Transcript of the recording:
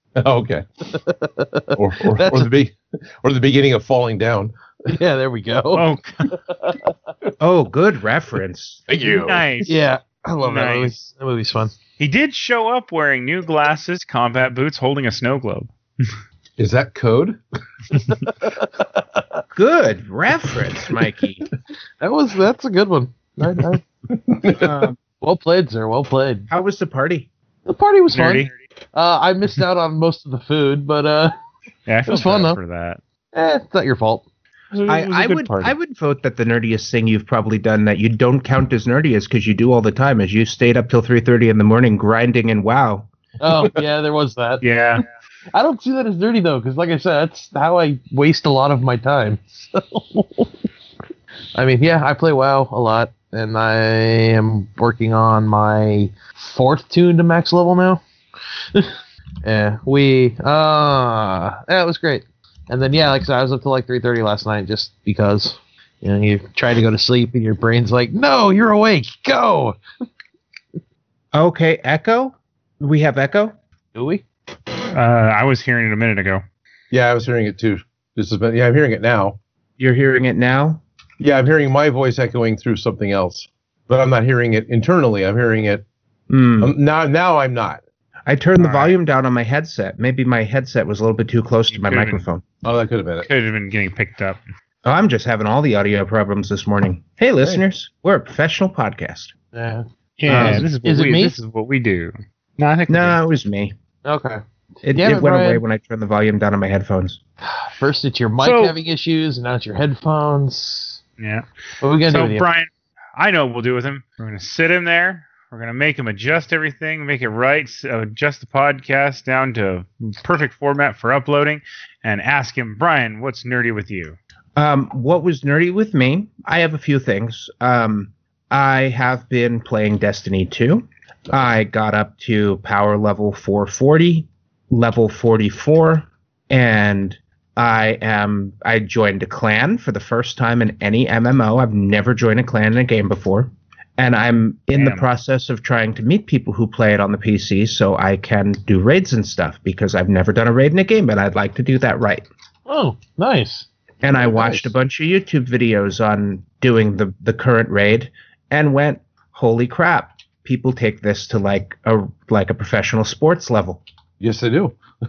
Oh, okay. or, or, That's or a- the big, or the beginning of falling down. Yeah, there we go. Oh, Oh, good reference. Thank nice. Yeah, I love that movie. Nice. That movie's fun. He did show up wearing new glasses, combat boots, holding a snow globe. Is that code? Good reference, Mikey. That was that's a good one. I, I, Um, well played, sir. Well played. how was the party? The party was Nerdy. fun. Uh, I missed out on most of the food, but uh, Yeah, I feel was fun, bad though. for that. eh, it's not your fault. I, I would I would vote that the nerdiest thing you've probably done that you don't count as nerdy is because you do all the time is you stayed up till three thirty in the morning grinding and wow. Oh yeah, there was that. Yeah. I don't see that as dirty though, because like I said, that's how I waste a lot of my time. So, I mean, yeah, I play WoW a lot, and I am working on my fourth tune to max level now. yeah, we uh yeah, it was great. And then yeah, like I said, I was up till like three thirty last night just because. You know, you try to go to sleep and your brain's like, "No, you're awake. Go." Okay, Echo. We have Echo. Do we? Uh, I was hearing it a minute ago. Yeah, I was hearing it too. This has been. Yeah, I'm hearing it now. You're hearing it now. Yeah, I'm hearing my voice echoing through something else, but I'm not hearing it internally. I'm hearing it Hmm. um, now. Now I'm not. I turned the all right. volume down on my headset. Maybe my headset was a little bit too close to You my could've- microphone. Oh, that could have been it. Could have been getting picked up. Oh, I'm just having all the audio problems this morning. Hey, listeners, we're a professional podcast. Yeah. Yeah, Uh, this is what is it we, me? This is what we do. Um, No, I think No, it was me. Okay. It, Damn it it, went away Brian. when I turned the volume down on my headphones. First, it's your mic So- having issues, and now it's your headphones. Yeah. What are we gonna do? So with you? Brian, I know what we'll do with him. We're gonna sit him there. We're gonna make him adjust everything, make it right, s- uh, adjust the podcast down to perfect format for uploading, and ask him, Brian, what's nerdy with you? Um, what was nerdy with me? I have a few things. Um, I have been playing Destiny 2. I got up to power level 440, level 44, and I am I joined a clan for the first time in any MMO. I've never joined a clan in a game before. And I'm in the Damn. process of trying to meet people who play it on the PC so I can do raids and stuff because I've never done a raid in a game and I'd like to do that right Oh, nice. and I watched a bunch of YouTube videos on doing the the current raid and went, holy crap! People take this to like a like a professional sports level. Yes, I do.